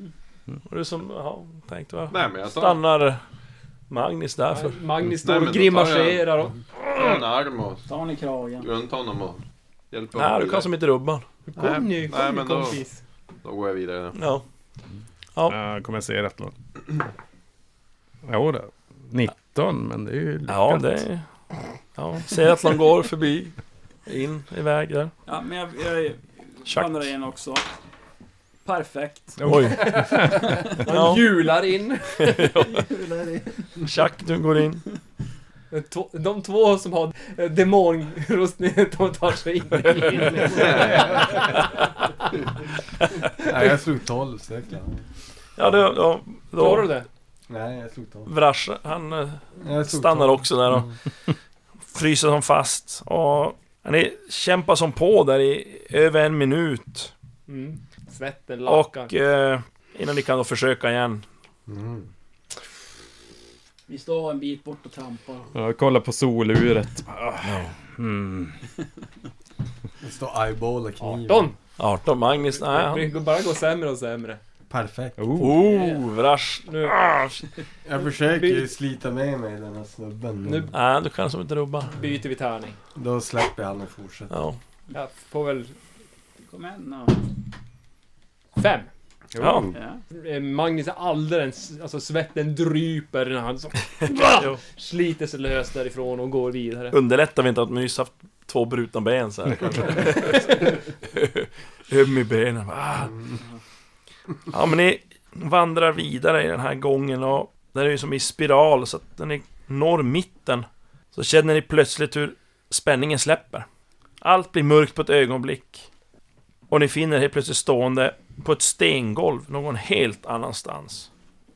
Och du som, ja, tänkte va? Nej, men jag tar Stannar Magnus där Alltså, för... Magnus Nej, står men och då tar jag- grimaserar och... Mm. en arm och Ta ni kragen. runt honom och hjälper Nej, honom du kan som inte rubban. Nej, Kom nu, nej, kom nu men då- kompis. Då går jag vidare. Ja. Ja, jag kommer se rätt långt. Jo då. 19, men det är ju lyckat. Ja, det är... Ja, ser att de går förbi. In, iväg där. Ja, men jag, jag Tjack. vandrar in också. Perfekt. Oj. Han Ja, hjular in. tjack, du går in. Två- De två som har eh, demonrustning, de tar sig in. Nej, jag slog 12 så jag klarar det. Ja, då... då, Klarar du då det? Nej, jag slog 12. Vrascha, han eh, Jag slog stannar 12. också där och fryser som fast. Och ni kämpar som på där i över en minut. Mm. Svetten lackar. Och eh, innan ni kan då försöka igen. Mm. Vi står en bit bort och trampar. Jag kollar på soluret. Ah, Mm. Det står eyeball och kniv. 18! 18 Magnus, nej Det han... går bara gå sämre och sämre. Perfekt. Oh. Oh, vrasch! Nu, Jag försöker ju slita med mig den här snubben. Nu- Nu. Nej, du kan som inte rubba. byter vi tärning. Då släpper jag han och fortsätter. Ja. Jag får väl Kom igen nu. Mm. fem. Ja. Ja. Eh, Magnus är alldeles... Alltså svetten dryper när han så, Jo. Mm. sliter sig lös därifrån och går vidare. Underlättar vi inte att man nyss haft två brutna ben så här kanske? Öm i benen. Ah. Ja men ni vandrar vidare i den här gången och den är ju som i spiral så att när ni når mitten så känner ni plötsligt hur spänningen släpper. Allt blir mörkt på ett ögonblick. Och ni finner helt plötsligt stående på ett stengolv någon helt annanstans.